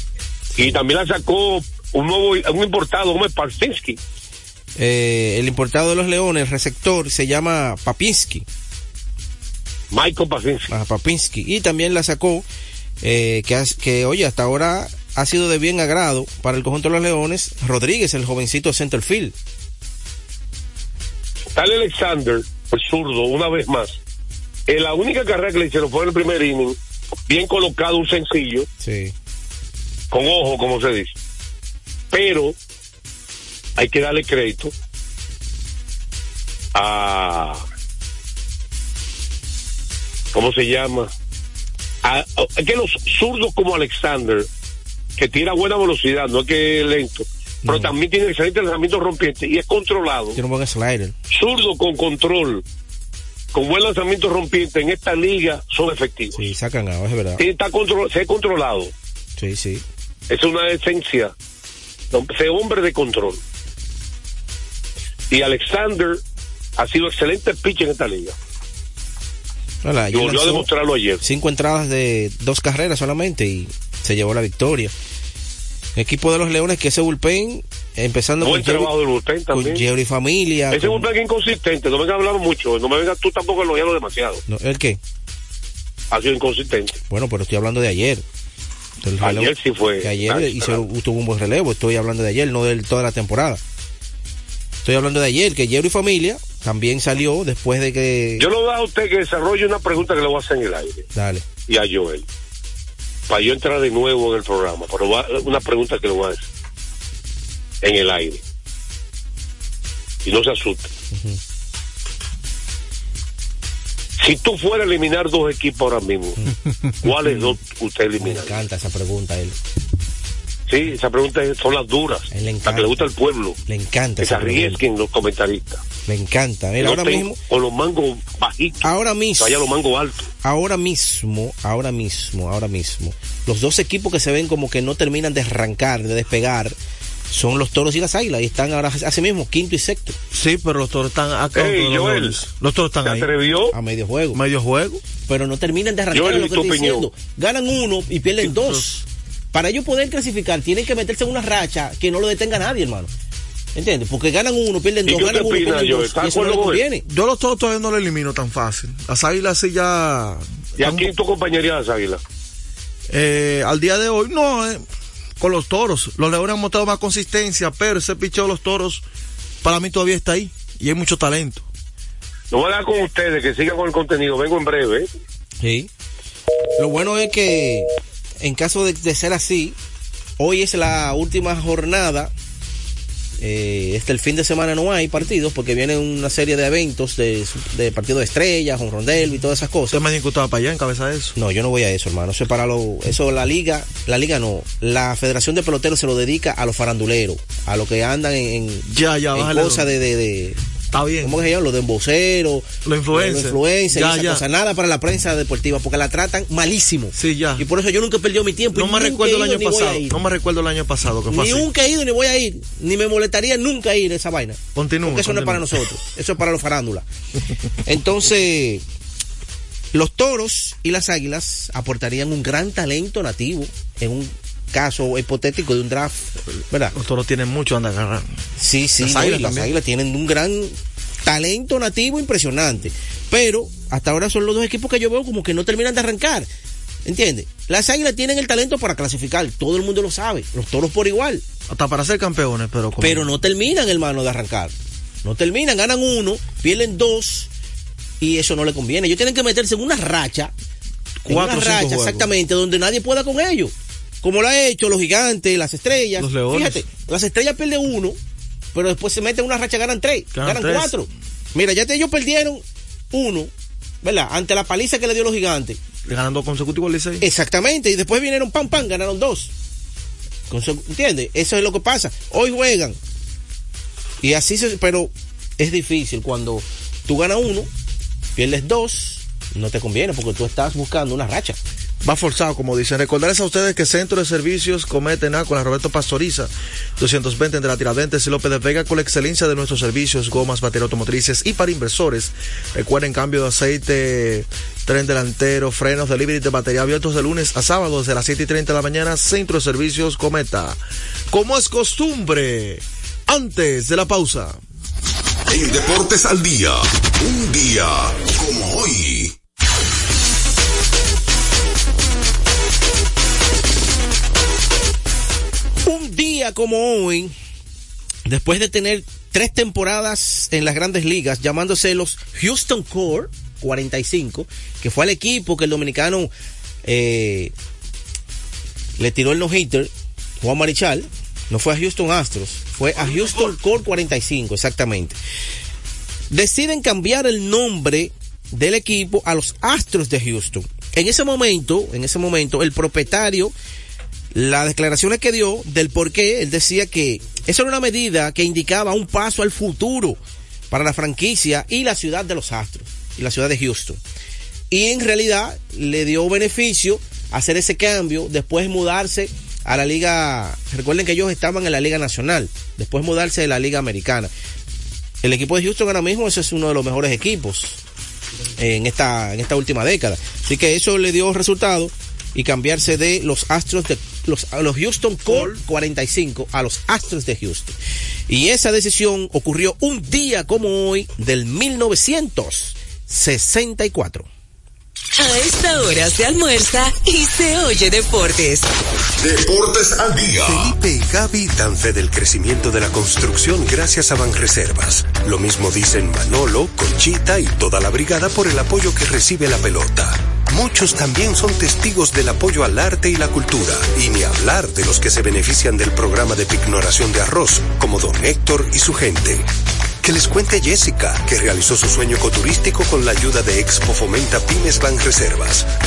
Y también la sacó un nuevo, un importado, como es Parsinski. Eh, el importado de los Leones, el receptor, se llama Papinski. Michael Papinski. Ah, Papinski. Y también la sacó, eh, que, que, oye, hasta ahora ha sido de bien agrado para el conjunto de los Leones, Rodríguez, el jovencito centerfield. Tal Alexander, el zurdo, una vez más. En la única carrera que le hicieron fue en el primer inning, bien colocado, un sencillo, Sí. Con ojo, como se dice. Pero hay que darle crédito a. ¿Cómo se llama? A, a- es que los zurdos como Alexander, que tira buena velocidad, no es que es lento, pero también tiene excelente lanzamiento rompiente y es controlado. Tiene un buen slider. Zurdo con control, con buen lanzamiento rompiente en esta liga son efectivos. Sí, sacan a, es verdad. Está control, se ha controlado. Sí, sí. Es una esencia. Ser hombre de control. Y Alexander ha sido excelente pitch en esta liga. Hola, Y volvió a demostrarlo ayer. Cinco entradas de dos carreras solamente y se llevó la victoria. El equipo de los Leones que ese bullpen, empezando Buen con Jerry- trabajo del bullpen con también. Jerry Familia. Ese es con- un plan inconsistente. No me vengas a hablar mucho. No me vengas tú tampoco a elogiarlo demasiado. no, ¿El qué? Ha sido inconsistente. Bueno, pero estoy hablando de ayer. Del Ayer sí fue. que ayer Ah, hizo- tuvo un buen relevo. Estoy hablando de ayer, no de toda la temporada. Estoy hablando de ayer, que Jerry Familia también salió después de que... Yo lo dejo a usted que desarrolle una pregunta que le voy a hacer en el aire. Dale. y a Joel. Para yo entrar de nuevo en el programa. Pero va- una pregunta que le voy a hacer. En el aire. Y no se asuste. Si tú fueras a eliminar dos equipos ahora mismo, ¿cuáles dos usted Me elimina? encanta esa pregunta a él. Sí, esa pregunta es- son las duras. A él le Las encanta. que le gusta al pueblo. Le encanta Que se esa arriesguen los comentaristas. Me encanta. Mira, ahora mismo, Con los mangos bajitos. ahora mismo, Vaya los mangos altos. ahora mismo, ahora mismo, ahora mismo, los dos equipos que se ven como que no terminan de arrancar, de despegar, son los toros y las águilas. Y están ahora, así mismo, quinto y sexto. Sí, pero los toros están acá. Ey, los, Joel, Leones. los toros están ¿Se ahí. atrevió? A medio juego. Medio juego. Pero no terminan de arrancar Joel, lo que estoy opinión. diciendo. Ganan uno y pierden dos. Para ellos poder clasificar, tienen que meterse en una racha que no lo detenga nadie, hermano. ¿Entiendes? Porque ganan uno, pierden ¿Y dos, ganan uno, pierden dos. ¿Está Y eso no conviene. Yo los toros todavía no lo elimino tan fácil. Las águilas sí ya. ¿Y a quién tu compañería de las águilas? Eh, al día de hoy, no, eh, con los toros. Los leones han mostrado más consistencia, pero ese picheo de los toros, para mí todavía está ahí. Y hay mucho talento. No voy a hablar con ustedes, que sigan con el contenido. Vengo en breve. ¿eh? Sí. Lo bueno es que, en caso de, de ser así, hoy es la última jornada. Eh, este el fin de semana no hay partidos porque viene una serie de eventos de, de partido de estrellas, con rondel y todas esas cosas. Usted me para allá en cabeza de eso. No, yo no voy a eso, hermano. Eso es para lo, eso la liga, la liga no. La Federación de Peloteros se lo dedica a los faranduleros, a los que andan en, en, Ya, ya, en cosas de, de, de- Está bien. ¿cómo que se llama? Los de emboceros, Los influencers. los influencers, Ya, esa ya. cosa. Nada para la prensa deportiva, porque la tratan malísimo. Sí, ya. Y por eso yo nunca he perdido mi tiempo. No me recuerdo el año pasado. No me recuerdo el año pasado que fue Ni así. nunca he ido ni voy a ir. Ni me molestaría nunca ir a esa vaina. Continúa. Porque eso no es para nosotros. Eso es para los farándulas. Entonces, los toros y las águilas aportarían un gran talento nativo en un caso hipotético de un draft, ¿verdad? Los toros tienen mucho anda agarrar. Sí, sí, Las no, águilas las también. águilas tienen un gran talento nativo impresionante. Pero hasta ahora son los dos equipos que yo veo como que no terminan de arrancar. ¿Entiendes? Las águilas tienen el talento para clasificar, todo el mundo lo sabe. Los toros por igual. Hasta para ser campeones, pero como- Pero no terminan, hermano, de arrancar. No terminan, ganan uno, pierden dos. Y eso no le conviene. Ellos tienen que meterse en una racha. En Cuatro una o cinco racha, juegos. exactamente, donde nadie pueda con ellos. Como lo ha hecho los gigantes, las estrellas. Los leones. Fíjate, las estrellas pierden uno, pero después se meten en una racha, ganan tres, Ganan ganan, tres. cuatro. Mira, ya te, ellos perdieron uno, ¿verdad? Ante la paliza que le dio los gigantes. Le ganan dos consecutivos al Licey. Exactamente, y después vinieron pam pam, ganaron dos. ¿Entiendes? Eso es lo que pasa. Hoy juegan. Y así se, pero es difícil cuando tú ganas uno, pierdes dos, no te conviene porque tú estás buscando una racha. Va forzado, como dicen. Recordarles a ustedes que Centro de Servicios Cometen con la Roberto Pastoriza, 220 de la Tiradentes y López de Vega con la excelencia de nuestros servicios, gomas, baterías automotrices y para inversores. Recuerden cambio de aceite, tren delantero, frenos, delivery de batería abiertos de lunes a sábado desde las 7 y 30 de la mañana. Centro de Servicios Cometa. Como es costumbre, antes de la pausa. En Deportes al Día, un día como hoy. Como hoy, después de tener tres temporadas en las grandes ligas, llamándose los Houston Core 45, que fue el equipo que el dominicano eh, le tiró el no-hitter, Juan Marichal, no fue a Houston Astros, fue a Houston Core 45, exactamente. Deciden cambiar el nombre del equipo a los Astros de Houston. En ese momento, en ese momento, el propietario, las declaraciones que dio del por qué, él decía que eso era una medida que indicaba un paso al futuro para la franquicia y la ciudad de los Astros, y la ciudad de Houston. Y en realidad le dio beneficio hacer ese cambio, después mudarse a la liga, recuerden que ellos estaban en la liga nacional, después mudarse de la liga americana. El equipo de Houston ahora mismo ese es uno de los mejores equipos en esta, en esta última década. Así que eso le dio resultado y cambiarse de los Astros de los, a los Houston Core 45 a los Astros de Houston. Y esa decisión ocurrió un día como hoy del 1964. A esta hora se almuerza y se oye deportes. Deportes al Día. Felipe y Gaby dan fe del crecimiento de la construcción gracias a Banreservas. Lo mismo dicen Manolo, Conchita y toda la brigada por el apoyo que recibe la pelota. Muchos también son testigos del apoyo al arte y la cultura, y ni hablar de los que se benefician del programa de pignoración de arroz, como don Héctor y su gente. Que les cuente Jessica, que realizó su sueño ecoturístico con la ayuda de Expo Fomenta Pymes Banreservas.